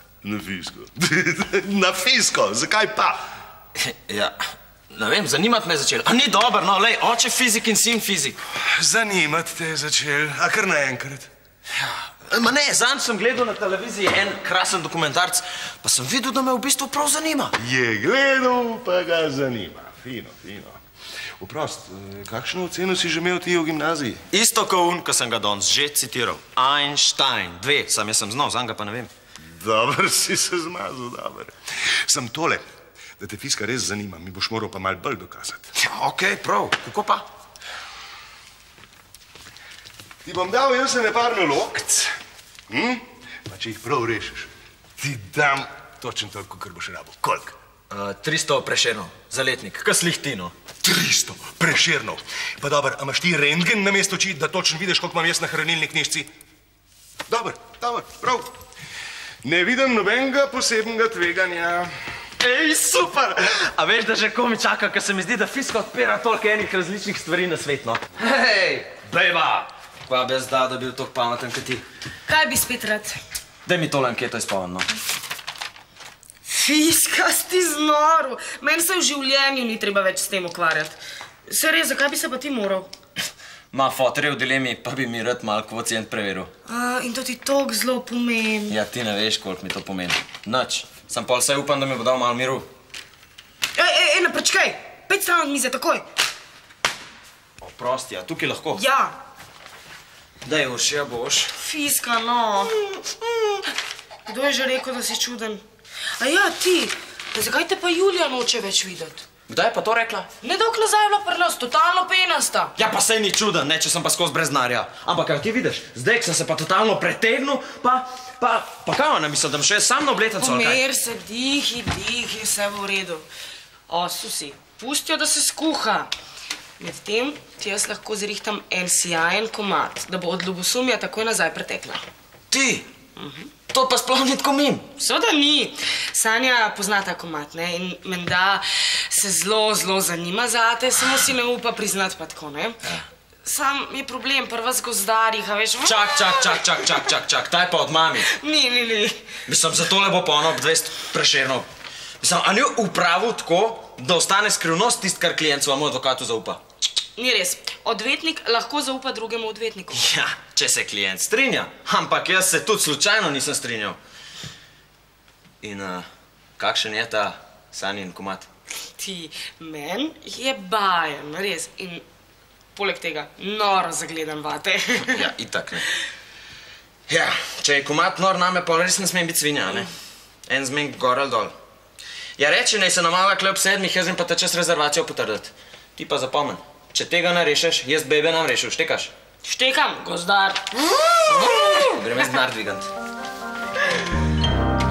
Na fisko. Na fisko, zakaj pa? Ja, ne vem, zanimati me je začelo. A ni dobro, no, lej, oče fizik in sin fizik. Zanimati te je začel, a kar naenkrat. Ma ne, zanj sem gledal na televiziji en krasen dokumentarc, pa sem videl, da me v bistvu prav zanima. Je gledal, pa ga zanima. Fino, fino. Oprost, eh, kakšno oceno si že imel ti v gimnaziji? Isto kot un, ko sem ga danes že citiral. Einstein, dve, sam jaz sem znal, sam ga pa ne vem. Dobro si se zmazal, dobro. Sem tole, da te fiska res zanima, mi boš moral pa mal bolj dokazati. Ja, ok, prav, kako pa? Ti bom dal jaz ene par nalogc, hm? pa če jih prav rešiš, ti dam točno toliko, kar boš rabo. Koliko? Uh, 300 prešeno, za letnik, kas lihtino. 300 preširnov. Pa dobro, a imaš ti rentgen na mesto oči, da točno vidiš, koliko imam jaz na hranilni knjižci? Dobro, dobro, prav. Ne vidim nobenega posebnega tveganja. Ej, super! A veš, da že komi čaka, ker se mi zdi, da fiska odpira toliko enih različnih stvari na svet, no? Hej, bejba! Pa bi jaz dal, da bi bil toliko pameten kot ti. Kaj bi spet rad? Daj mi tole anketo izpolnjeno. Fiska, si znoro. Meni se v življenju ni treba več s tem ukvarjati. Se res, zakaj bi se pa ti moral? Ma, fotor je v dilemi, pa bi mi rad malo kvocient preveril. A, in to ti tok zelo pomeni. Ja, ti ne veš, koliko mi to pomeni. Nič. Sam pol vsaj upam, da mi bo dal malo miru. Ej, ej, ej, ne počkaj. Pet stran od mize, takoj. Oprosti, a tukaj lahko? Ja, Daj, už, ja boš. fiska, no. Kdo je že rekel, da si čuden? A ja, ti. Zakaj te pa Julija noče več videti? Kdaj je pa to rekla? Nedolgo nazaj je bila pri nas, totalno penasta. Ja, pa sej ni čuden, ne, če sem pa skozi brez narja. Ampak, kaj ti vidiš, zdaj ko sem se pa totalno pretegnil, pa, pa, pa kaj ona misli, da bom še sam na obletnico ali kaj? Pomer se, dihi, dihi, vse v redu. O, susi, pustijo, da se skuha. Medtem ti jaz lahko zrihtam en sijajen komat, da bo od ljubosumja takoj nazaj pretekla. Ti? To pa sploh ni tako min. Seveda ni. Sanja pozna ta komat ne? in menda se zelo, zelo zanima za te, samo si ne upa priznati pa tako, ne? Sam je problem pri vas gozdarjih, a veš? Čak, čak, čak, čak, čak, čak, čak, taj pa od mami. Ni, ni, ni. Mislim, za tole bo pa ono ob 200 prešernov. Mislim, a ni upravil tako, da ostane skrivnost tist, kar klient svojemu advokatu zaupa? Ni res. Odvetnik lahko zaupa drugemu odvetniku. Ja, če se klient strinja. Ampak jaz se tudi slučajno nisem strinjal. In uh, kakšen je ta Sanjin komat? Ti, men je bajen, res. In poleg tega, noro zagledam vate. Ja, itak ne. Ja, če je komat nor name, pa res ne smem biti svinja, ne? En zmen gor ali dol. Ja, reči, naj se namala kljub sedmih, jaz grem pa te čas rezervacijo potrditi. Ti pa zapomen, če tega ne rešiš, jaz bebe nam rešil, štekaš? Štekam, gozdar. Grem jaz denar dvigant.